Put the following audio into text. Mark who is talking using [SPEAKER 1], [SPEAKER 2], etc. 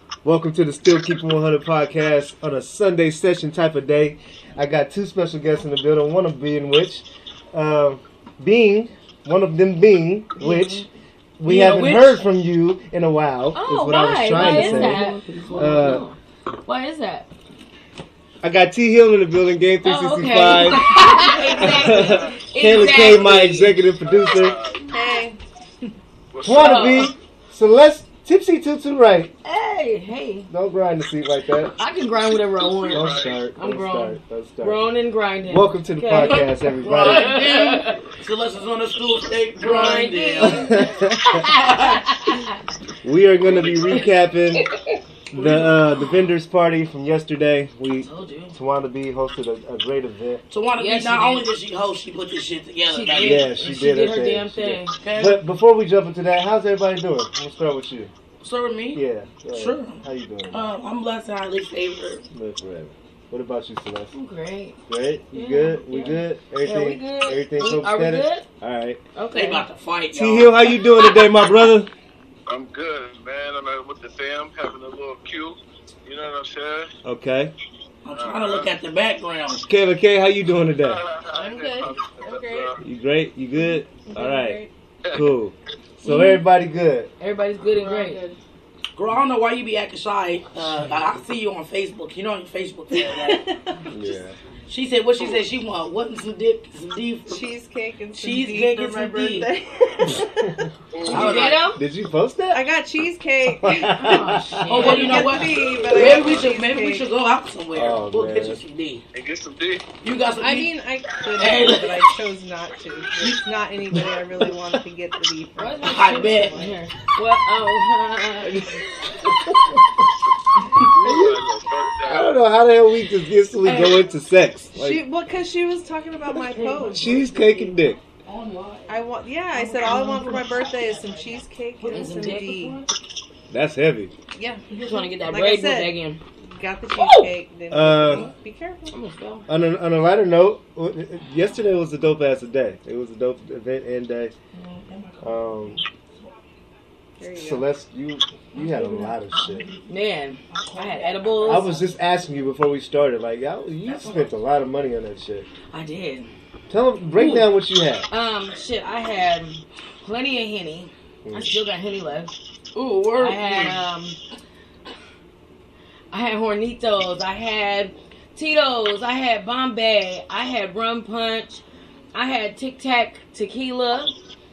[SPEAKER 1] Welcome to the Still Keep It 100 podcast on a Sunday session type of day. I got two special guests in the building, one of being which, um, being, one of them being which, we
[SPEAKER 2] Yeah,
[SPEAKER 1] haven't
[SPEAKER 2] which-
[SPEAKER 1] heard from you in a while,
[SPEAKER 2] Oh,
[SPEAKER 1] is what I
[SPEAKER 2] why?
[SPEAKER 1] was trying
[SPEAKER 2] Why
[SPEAKER 1] to
[SPEAKER 2] is
[SPEAKER 1] say.
[SPEAKER 2] that?
[SPEAKER 1] Uh,
[SPEAKER 2] Why is that?
[SPEAKER 1] I got T Hill in the building, Game
[SPEAKER 2] Oh,
[SPEAKER 1] 365.
[SPEAKER 2] exactly.
[SPEAKER 1] Kayla K, my executive producer.
[SPEAKER 2] Hey.
[SPEAKER 1] Wannabe, Celeste, Tipsy Tutu Right.
[SPEAKER 2] Hey, hey.
[SPEAKER 1] Don't grind the seat like that.
[SPEAKER 2] I can grind whatever I
[SPEAKER 1] Don't
[SPEAKER 2] want.
[SPEAKER 1] start.
[SPEAKER 2] I'm
[SPEAKER 1] Don't
[SPEAKER 2] grown.
[SPEAKER 1] start. Don't start.
[SPEAKER 2] Grown and grinding.
[SPEAKER 1] Welcome to the
[SPEAKER 2] Okay.
[SPEAKER 1] podcast, everybody.
[SPEAKER 2] Grinding.
[SPEAKER 3] Celeste is on the stool shake
[SPEAKER 2] Grinding.
[SPEAKER 3] grinding.
[SPEAKER 1] we are going to be recapping the uh, the vendors party from yesterday. We
[SPEAKER 3] Told you.
[SPEAKER 1] Tawanda B hosted a, a great event,
[SPEAKER 3] Tawana
[SPEAKER 2] Yes,
[SPEAKER 3] yes,
[SPEAKER 2] she
[SPEAKER 3] not
[SPEAKER 2] did.
[SPEAKER 3] only did she host, she put this shit together.
[SPEAKER 2] She
[SPEAKER 3] Like,
[SPEAKER 2] did.
[SPEAKER 1] Yeah, she did her
[SPEAKER 2] her
[SPEAKER 1] thing.
[SPEAKER 2] damn
[SPEAKER 1] She did.
[SPEAKER 2] thing.
[SPEAKER 3] Okay.
[SPEAKER 1] but before we jump into that, how's everybody doing? We'll start with you.
[SPEAKER 3] so with me,
[SPEAKER 1] Yeah, go ahead.
[SPEAKER 3] Sure.
[SPEAKER 1] How you doing?
[SPEAKER 2] Uh,
[SPEAKER 3] um, I'm blessed and highly favored.
[SPEAKER 1] Live forever. What about you, Celeste?
[SPEAKER 2] I'm great.
[SPEAKER 1] Great. You
[SPEAKER 2] Yeah,
[SPEAKER 1] good? We
[SPEAKER 2] yeah.
[SPEAKER 1] good?
[SPEAKER 2] Yeah, we
[SPEAKER 1] Everything?
[SPEAKER 2] good.
[SPEAKER 1] Everything
[SPEAKER 2] We-
[SPEAKER 1] copacetic?
[SPEAKER 2] are we good?
[SPEAKER 1] All right.
[SPEAKER 3] They
[SPEAKER 2] Okay.
[SPEAKER 3] about to fight,
[SPEAKER 1] T Hill,
[SPEAKER 3] y'all.
[SPEAKER 1] how you doing today, my brother?
[SPEAKER 4] I'm good, man. I'm out with the fam, having a little cue. You know what I'm saying?
[SPEAKER 1] Okay.
[SPEAKER 3] I'm trying to look at the background.
[SPEAKER 1] Kayla K, how you doing today?
[SPEAKER 4] I'm
[SPEAKER 2] good. I'm great.
[SPEAKER 1] You great? You good? All right.
[SPEAKER 4] great.
[SPEAKER 1] Cool. So
[SPEAKER 3] Mm-hmm.
[SPEAKER 2] Mhm.
[SPEAKER 1] everybody good.
[SPEAKER 2] Everybody's good and great.
[SPEAKER 3] Girl, I don't know why you be acting shy. Uh, I I see you on Facebook. You know your Facebook. fan, right?
[SPEAKER 1] Yeah.
[SPEAKER 3] she said what she said. She want what and some dick, some deep.
[SPEAKER 5] cheesecake and some
[SPEAKER 3] Cheesecake
[SPEAKER 5] cheesecake for
[SPEAKER 3] and some
[SPEAKER 5] my
[SPEAKER 3] D.
[SPEAKER 5] birthday.
[SPEAKER 3] I was like,
[SPEAKER 1] Did you post that?
[SPEAKER 5] I got cheesecake.
[SPEAKER 3] Oh, well, you know
[SPEAKER 5] Got
[SPEAKER 3] what?
[SPEAKER 5] D, but I
[SPEAKER 3] Maybe
[SPEAKER 5] got
[SPEAKER 3] we should maybe we
[SPEAKER 5] cheesecake.
[SPEAKER 3] should go out somewhere.
[SPEAKER 1] Oh,
[SPEAKER 3] we'll
[SPEAKER 1] man.
[SPEAKER 3] get you some D.
[SPEAKER 4] And get some dick.
[SPEAKER 3] You got some
[SPEAKER 5] I
[SPEAKER 3] D?
[SPEAKER 5] mean, I could
[SPEAKER 3] Hey.
[SPEAKER 5] have, but I chose not to. It's not anybody I really wanted to get the D from.
[SPEAKER 3] I bet.
[SPEAKER 2] Well, oh.
[SPEAKER 1] I don't know how the hell we just get so we go into sex.
[SPEAKER 5] she,
[SPEAKER 1] Like
[SPEAKER 5] well, cause she was talking about my post.
[SPEAKER 1] cheesecake and dick.
[SPEAKER 5] I want, yeah. I said all I want for my birthday is some cheesecake and some D.
[SPEAKER 1] That's heavy.
[SPEAKER 5] Yeah,
[SPEAKER 2] You just want to get that
[SPEAKER 5] Like I
[SPEAKER 2] braid moved
[SPEAKER 5] said.
[SPEAKER 2] back in.
[SPEAKER 5] got the cheesecake. Then
[SPEAKER 1] Oh! Uh,
[SPEAKER 5] be careful.
[SPEAKER 2] I'm gonna fail.
[SPEAKER 1] On a, on a lighter note, w- yesterday was a dope ass day. It was a dope event and day. Um,
[SPEAKER 5] There you go.
[SPEAKER 1] Celeste, you you had a lot of shit.
[SPEAKER 2] Man, I had edibles.
[SPEAKER 1] I was just asking you before we started. Like, y'all, you spent a lot of money on that shit.
[SPEAKER 2] I did.
[SPEAKER 1] Tell them, break down what you had.
[SPEAKER 2] Um, shit, I had plenty of henny. I
[SPEAKER 1] Mm.
[SPEAKER 2] still got henny left.
[SPEAKER 3] Ooh, word.
[SPEAKER 2] I had um, I had Hornitos. I had Tito's. I had Bombay. I had rum punch. I had Tic Tac tequila.